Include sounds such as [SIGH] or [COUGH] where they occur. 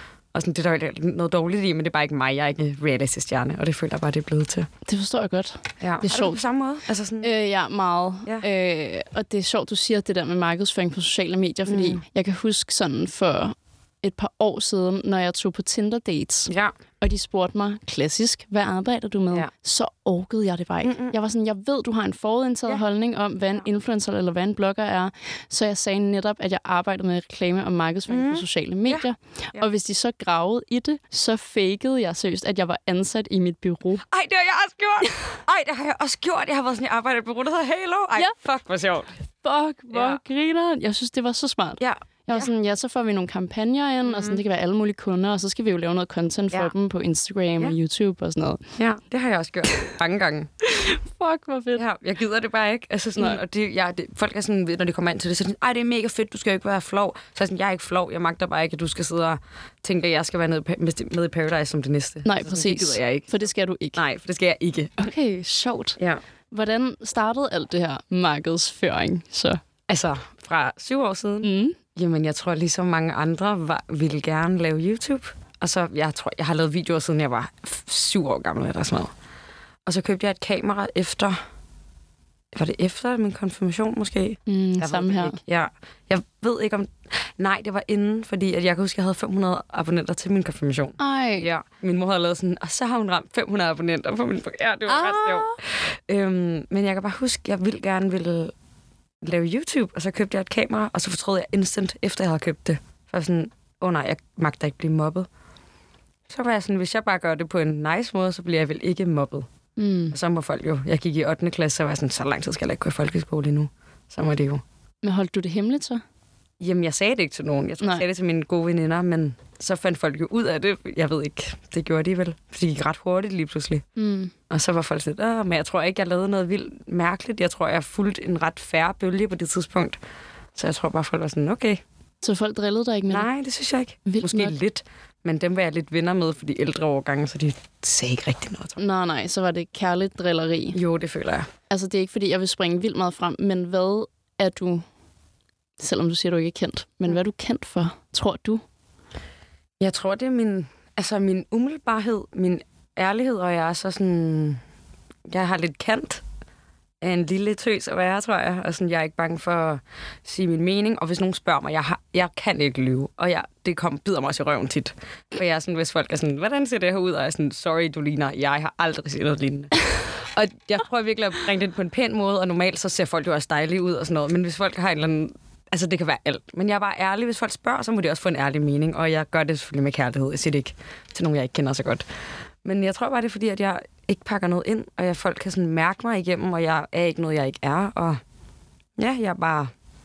Og sådan, det er der jo noget dårligt i, men det er bare ikke mig. Jeg er ikke reality-stjerne, og det føler jeg bare, det er blevet til. Det forstår jeg godt. Ja. Det er, sjovt. sjovt. på samme måde? Altså sådan, Øh, ja, meget. Ja. Øh, og det er sjovt, du siger det der med markedsføring på sociale medier, fordi mm. jeg kan huske sådan for et par år siden, når jeg tog på Tinder-dates, Ja. og de spurgte mig klassisk, hvad arbejder du med? Ja. Så orkede jeg det bare ikke. Mm-mm. Jeg var sådan, jeg ved, du har en forudindtaget ja. holdning om, hvad en influencer eller hvad en blogger er. Så jeg sagde netop, at jeg arbejder med reklame og markedsføring mm. på sociale medier. Ja. Ja. Og hvis de så gravede i det, så fakede jeg seriøst, at jeg var ansat i mit bureau. Ej, det har jeg også [LAUGHS] gjort. Ej, det har jeg også gjort. Jeg har været sådan, jeg arbejder på rundt, der hedder Halo. Ej, Ja. fuck, hvor sjovt. Fuck, hvor Ja. ja. grineren. Jeg synes, det var så smart. Ja. Mhm. Jeg var sådan, ja, så får vi nogle kampagner ind, mm. og sådan, det kan være alle mulige kunder, og så skal vi jo lave noget content for Ja. dem på Instagram og YouTube og sådan noget. Ja, det har jeg også gjort [LAUGHS] mange gange. Fuck, hvor fedt. Ja, jeg gider det bare ikke. Altså sådan, og det, jeg, det, folk er sådan, når de kommer ind til det, så er de sådan, ej, det er mega fedt, du skal jo ikke være flov. Så er jeg sådan, jeg er ikke flov, jeg magter bare ikke, at du skal sidde og tænke, at jeg skal være nede, i pa- med i Paradise som det næste. Nej, altså, Sådan, præcis. det gider jeg ikke. For det skal du ikke. Nej, for det skal jeg ikke. Okay, sjovt. Ja. Hvordan startede alt det her markedsføring så? Altså, fra syv år siden, Mm. Jamen, jeg tror ligesom mange andre var, ville gerne lave YouTube. Og så, jeg tror, jeg har lavet videoer, siden jeg var f- syv år gammel eller sådan noget. Og så købte jeg et kamera efter... Var det efter min konfirmation, måske? Mm, Jeg samme ved det her. Ikke. Jeg, jeg ved ikke om... Nej, det var inden, fordi at jeg kan huske, jeg havde 500 abonnenter til min konfirmation. Ej, Ja, min mor havde lavet sådan, og så har hun ramt 500 abonnenter på min... Ja, det var ah. ret sjovt. Øhm, men jeg kan bare huske, jeg ville gerne ville lave YouTube, og så købte jeg et kamera, og så fortrød jeg instant, efter jeg havde købt det. For jeg var sådan, åh oh, nej, jeg magter ikke blive mobbet. Så var jeg sådan, hvis jeg bare gør det på en nice måde, så bliver jeg vel ikke mobbet. Mm. Og så må folk jo, jeg gik i 8. klasse, så var jeg sådan, så lang tid skal jeg da ikke gå i folkeskole endnu. Så må det jo. Men holdt du det hemmeligt så? Jamen, jeg sagde det ikke til nogen. Jeg tror, jeg Nej. sagde det til mine gode veninder, men så fandt folk jo ud af det. Jeg ved ikke, det gjorde de vel. For det gik ret hurtigt lige pludselig. Mm. Og så var folk sådan, Åh, men jeg tror ikke, jeg lavede noget vildt mærkeligt. Jeg tror, jeg fulgte en ret færre bølge på det tidspunkt. Så jeg tror bare, folk var sådan, okay, Så folk drillede dig ikke med det? nej, det synes jeg ikke. Vildt Måske nok. lidt, men dem var jeg lidt venner med for de ældre årgange, så de sagde ikke rigtig noget. Tror jeg. Nej, nej, så var det kærligt drilleri. Jo, det føler jeg. Altså, det er ikke, fordi jeg vil springe vildt meget frem, men hvad er du, selvom du siger, du ikke er kendt, men hvad er du kendt for, tror du? Jeg tror, det er min, altså min umiddelbarhed, min ærlighed, og jeg er så sådan... Jeg har lidt kant af en lille tøs at være, tror jeg. Og sådan, jeg er ikke bange for at sige min mening. Og hvis nogen spørger mig, jeg, har, jeg kan ikke lyve. Og jeg, det kom, bider mig også i røven tit. For jeg er sådan, hvis folk er sådan, hvordan ser det her ud? Og jeg er sådan, sorry, du ligner. Jeg har aldrig set noget lignende. og jeg prøver virkelig at bringe det på en pæn måde. Og normalt så ser folk jo også dejlige ud og sådan noget. Men hvis folk har en eller anden Altså, det kan være alt. Men jeg er bare ærlig. Hvis folk spørger, så må de også få en ærlig mening. Og jeg gør det selvfølgelig med kærlighed. Jeg siger det ikke til nogen, jeg ikke kender så godt. Men jeg tror bare, det er fordi, at jeg ikke pakker noget ind, og jeg, folk kan sådan mærke mig igennem, og jeg er ikke noget, jeg ikke er. Og ja, jeg er bare